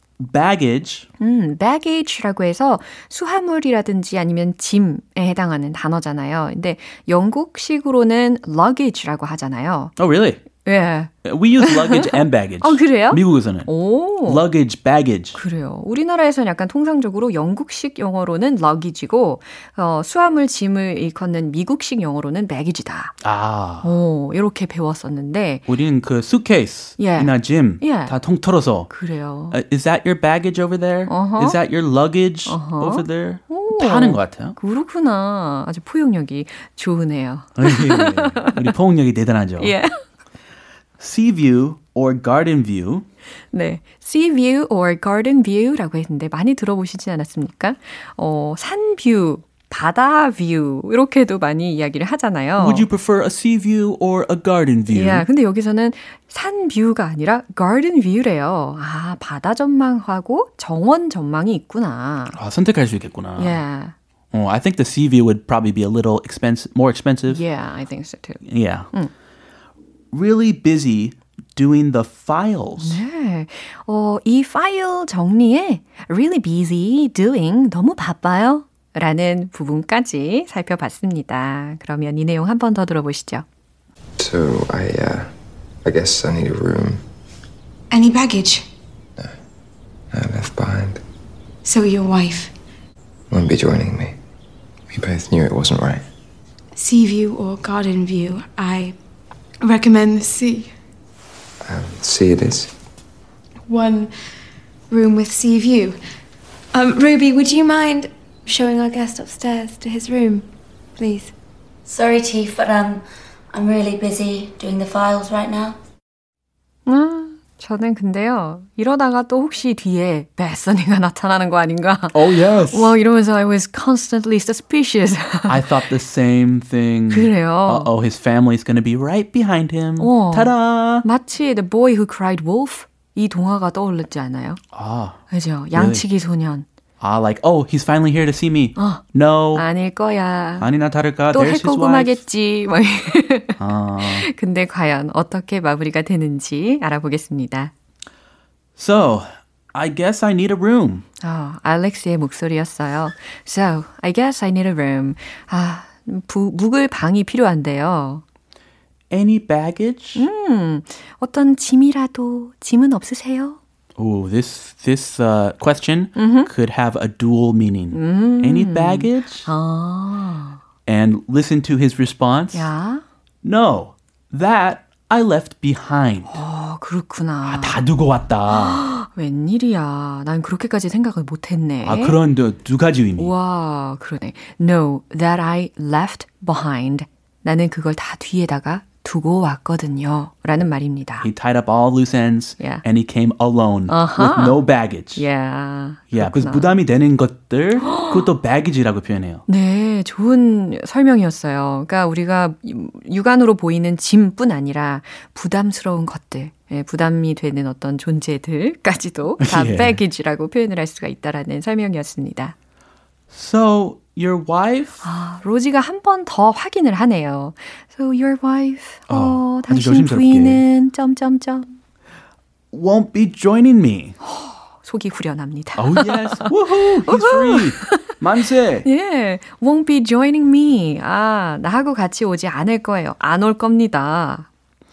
Baggage 음, baggage라고 해서 수화물이라든지 아니면 짐에 해당하는 단어잖아요. 근데 영국식으로는 luggage라고 하잖아요. Oh, really? 예. We use luggage and baggage. 어, 그래요? 미국에서는. 오. Luggage, baggage. 그래요. 우리나라에서는 약간 통상적으로 영국식 영어로는 luggage이고 어, 수화물 짐을 일컫는 미국식 영어로는 baggage다. 아. 오, 이렇게 배웠었는데 우리는 그 suitcase, Yeah. 이나 짐, Yeah. 다 통틀어서. 그래요. Uh, is that your baggage over there? Uh-huh. Is that your luggage Uh-huh. over there? 오. 다 하는 것 같아요. 그렇구나. 아주 포용력이 좋으네요. 우리 포용력이 대단하죠. 예. Sea view or garden view. 네. Sea view or garden view라고 했는데 많이 들어보시지 않았습니까? 어, 산 뷰, 바다 뷰 이렇게도 많이 이야기를 하잖아요. Would you prefer a sea view or a garden view? 야, 근데 여기서는 산 뷰가 아니라 garden view래요. 아, 바다 전망하고 정원 전망이 있구나. 아, 선택할 수 있겠구나. Yeah. Oh, I think the sea view would probably be a little expensive, more expensive. Yeah, I think so too. Yeah. Really busy doing the files. 네. 어, 이 파일 정리에 really busy doing 너무 바빠요. 라는 부분까지 살펴봤습니다. 그러면 이 내용 한 번 더 들어보시죠. So I, uh, I guess I need a room Any baggage? I left behind. So your wife. Won't be joining me. We both knew it wasn't right. Sea view or garden view? I recommend the sea. Um, see it is. One room with sea view. Um, Ruby, would you mind showing our guest upstairs to his room, please? Sorry, Chief, but um, I'm really busy doing the files right now. 아, 저는 근데요. 이러다가 또 혹시 뒤에 베서니가 나타나는 거 아닌가? Oh, yes. 와, 이러면서 I was constantly suspicious. I thought the same thing. 그래요. Uh-oh, his family's to be right behind him. 어. Ta-da! 마치 The Boy Who Cried Wolf 이 동화가 떠올랐지 않아요? Ah, 그죠? 양치기 소년. Ah, like, oh, he's finally here to see me. 어. No. 아닐 거야. 아니나 다를까, 또. 해코금하겠지. 막. 아. 근데 과연 어떻게 마무리가 되는지 알아보겠습니다. So, I guess I need a room. 아, 알렉스의 목소리였어요. So, I guess I need a room. 아, 부, 묵을 방이 필요한데요. Any baggage? 음, 어떤 짐이라도 짐은 없으세요? Oh, this this uh, question mm-hmm. could have a dual meaning. Mm. Any baggage? Oh. And listen to his response. Yeah. No, that I left behind. Oh, 그렇구나. 아, 다 두고 왔다. 웬일이야. 난 그렇게까지 생각을 못했네. 아, 그런 두, 두 가지 의미. 와, 그러네. No, that I left behind. 나는 그걸 다 뒤에다가 두고 왔거든요. 라는 말입니다. He tied up all loose ends Yeah. and he came alone Uh-huh. with no baggage. Yeah. Yeah, 그래서. 부담이 되는 것들 그것도 baggage라고 표현해요. 네, 좋은 설명이었어요. 그러니까 우리가 육안으로 보이는 짐뿐 아니라 부담스러운 것들, 예, 부담이 되는 어떤 존재들까지도 다 예. baggage라고 표현을 할 수가 있다라는 설명이었습니다. So your wife? 아, 로지가 한 번 더 확인을 하네요. So your wife, 어, 어, 당신. 부인은 점점점 Won't be joining me. 속이 후련합니다. Oh yes, woohoo, he's free. 만세. 예, won't be joining me. 아, 나하고 같이 오지 않을 거예요. 안 올 겁니다.